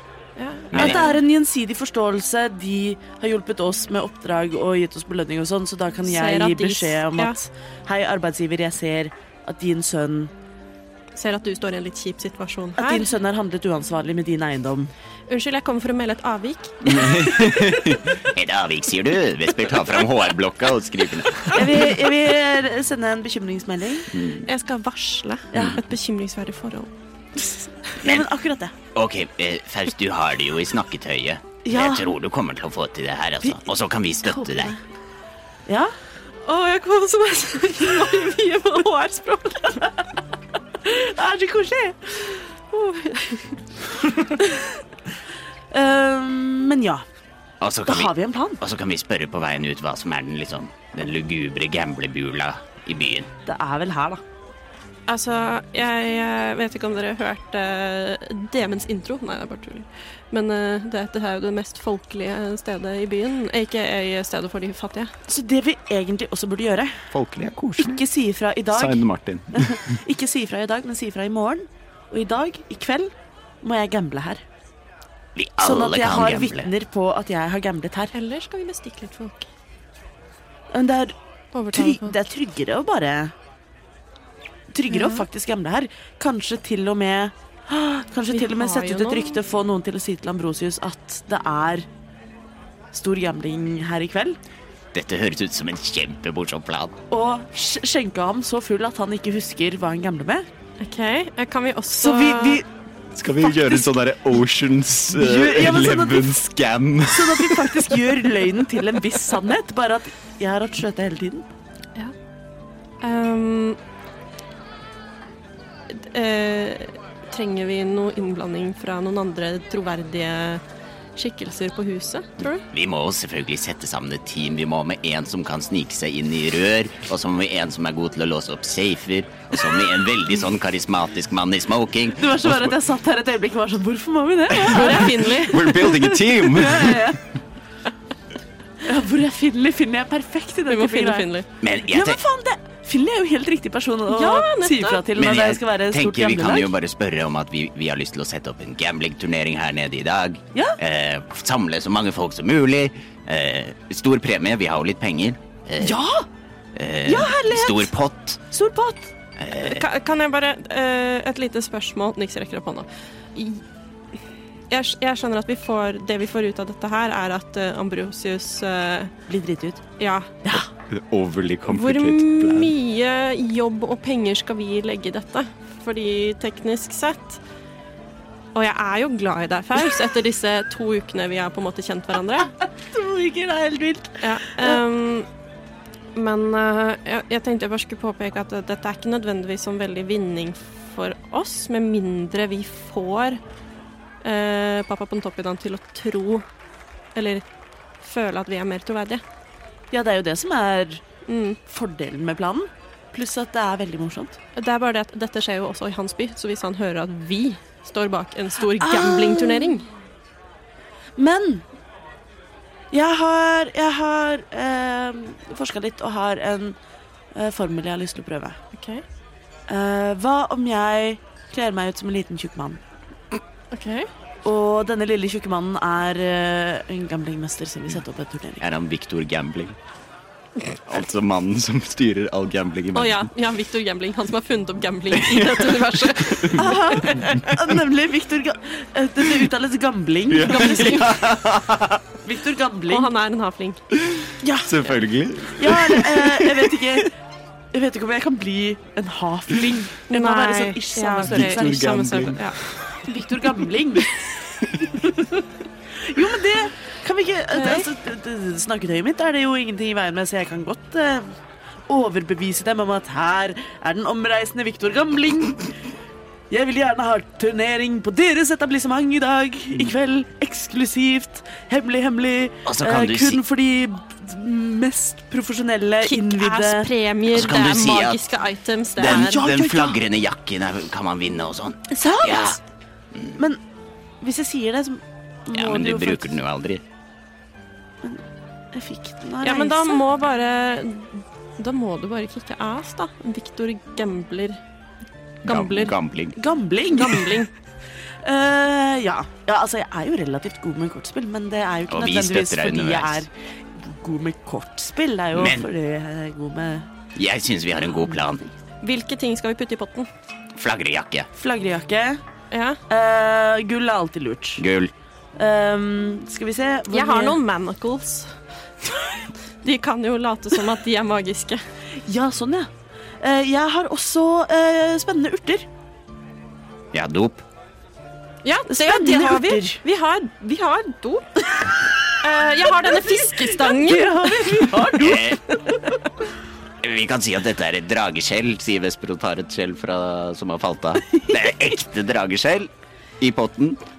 Ja. At det er en gjensidig forståelse. De har hjulpet oss med oppdrag og gitt oss belønning og sånn, så da kan jeg Ser at gi de- beskjed om ja. at Hei, arbeidsgiver, jeg ser at din sønn Ser at du står i en litt kjip situasjon At her. din sønn har handlet uansvarlig med din eiendom. Unnskyld, jeg kommer for å melde et avvik. Et avvik, sier du? Vesper tar fram HR-blokka og skriver ned. Jeg vil, jeg vil eh, sende en bekymringsmelding. Jeg skal varsle et bekymringsverdig forhold. Ja, men akkurat det. Ok, eh, Faust, du har det jo i snakketøyet. Ja. Jeg tror du kommer til å få til det her, altså. Og så kan vi støtte deg. Ja? Å, jeg kom så mye med HR-språk. Det er så koselig! Ehm, men ja, Og så da kan, har vi, vi en plan. og så kan vi spørre på veien ut hva som er den liksom Den lugubre gamblebula i byen. Det er vel her, da. Altså, jeg eh, vet ikke om dere hørte eh, Demens intro. Nei, det er bare tull. Men eh, dette er jo det mest folkelige stedet i byen. Ikke i stedet for de fattige. Så det vi egentlig også burde gjøre Folkelig er koselig. Ikke si ifra i dag, Martin. ikke si ifra i dag, men si ifra i morgen. Og i dag, i kveld, må jeg gamble her. Vi Sånn alle at jeg kan har gamble. vitner på at jeg har gamblet her. Eller skal vi bestikke litt folk? Men det er, Overtale tryg, folk. det er tryggere å bare Tryggere å faktisk gamble her. Kanskje til og med Ah, Kanskje Vi til og med har sette jo ut et noen- rykte, få noen til å si til Ambrosius at det er stor gambling her i kveld. Dette høres ut som en kjempemorsom plan. Og sk- skjenke ham så full at han ikke husker hva han gambler med. OK. eh, Kan vi også Så vi, vi, Skal vi gjøre sånn derre Oceans eh, Gjør- ja, men sånn at- scam? sånn at vi faktisk gjør løgnen til en viss sannhet. Bare at jeg har hatt skjøte hele tiden. Ehm, d- eh, trenger vi noe innblanding fra noen andre troverdige skikkelser på huset, tror du? Vi må jo selvfølgelig sette sammen et team. Vi må med en som kan snike seg inn i rør, og så må vi en som er god til å låse opp safer, og så må vi en veldig sånn karismatisk mann i smoking. Det var så verre at jeg satt her et øyeblikk og var sånn Hvorfor må vi det? Hvor er Finley? We're building a team! Ja, hvor er Finley? Finley er perfekt i Vi denne må finne greia. Finley. Men Ja, jeg men tenker faen, det Finley er jo helt riktig person å Ja, nettopp. si ifra til men når det altså, skal være jeg stort tenker vi kan jo gamledag. bare spørre om at vi, vi har lyst til å sette opp en gamblingturnering her nede i dag. Ja. Eh, samle så mange folk som mulig. Eh, stor premie, vi har jo litt penger. Eh, Ja! eh, ja, herlighet! Stor pott. Stor pott. Kan, kan jeg bare eh, Et lite spørsmål. Niks rekker opp hånda. I- Jeg, skj- jeg skjønner at vi får, det vi får ut av dette her, er at eh, Ambrosius eh, Blir driti ut. Ja. Overly Hvor complicated plan. mye jobb og penger skal vi legge i dette? Fordi teknisk sett Og jeg er jo glad i deg, Faus, etter disse to ukene vi har på en måte kjent hverandre. To uker, det er helt vilt. Ja, ehm, men eh, jeg, jeg tenkte jeg bare skulle påpeke at eh, dette er ikke nødvendigvis sånn veldig vinning for oss, med mindre vi får eh, pappa Pontoppidan til å tro eller føle at vi er mer troverdige. Ja, det er jo det som er Mm. fordelen med planen. Pluss at det er veldig morsomt. Det er bare det at dette skjer jo også i hans by, så hvis han hører at vi står bak en stor gamblingturnering Ah! Men jeg har, jeg har eh, forska litt og har en eh, formel jeg har lyst til å prøve. OK. Eh, hva om jeg kler meg ut som en liten tjukk mann? ok. Og denne lille tjukke mannen er eh, en gamblingmester som vil sette opp en turnering. Er han Victor Gambling? Altså mannen som styrer all gambling i Å ja, ja Victor Gambling. Han som har funnet opp gambling i dette universet. Ah, Nemlig Victor Ga eh, Det uttales gambling. Gambling. Victor Og Gambling. han er en havfling. Ja, Selvfølgelig. ja eller, eh, jeg vet ikke Jeg vet ikke om jeg kan bli en hafling. Jeg må være liksom sånn ish samme ja, størrelse. ok, Victor ish samme Gambling. størrelse, Ja. Victor Gambling. Jo, men det kan vi ikke altså, d- d- Snakketøyet mitt er det jo ingenting i veien med, så jeg kan godt eh, overbevise dem om at her er den omreisende Viktor Gamling. Jeg vil gjerne ha turnering på deres etablissement i dag. I kveld. Eksklusivt. Hemmelig, hemmelig. Og så Altså, kan du eh, si- kun for de b- mest profesjonelle, innvidde Kickass-premier, Så det kan er du si at magiske items, det Den, er den flagrende jakken er, kan man vinne og sånn. Sant? Ja. Men hvis jeg sier det, så må Ja, men du det jo bruker den jo aldri. faktisk- Jeg fikk den av Ja, men da reise. må bare Da må du bare kicke ass, da. Victor Gambler. Gambler. Gambling. Gambling. Gambling. Eh, ja. ja, altså jeg er jo relativt god med kortspill, men det er jo ikke Og vi nødvendigvis støtter deg fordi jeg underveis. er god med kortspill. Det er jo Men- fordi jeg er god med Jeg syns vi har en god plan. Hvilke ting skal vi putte i potten? Flagrejakke. flagrejakke. Ja. Eh, gull er alltid lurt. Gull. Ehm, skal vi se hvor Jeg har mye- noen manacles. De kan jo late som at de er magiske. Ja, sånn, ja. Eh, jeg har også eh, spennende urter. Ja, dop. Ja, se, ja, det Spennende har vi. urter. Vi har, vi har dop. Eh, jeg har denne fiskestangen. Eh, Vi kan si at dette er et drageskjell, sier Vesper og tar et skjell fra, som har falt av. Det er ekte drageskjell i potten.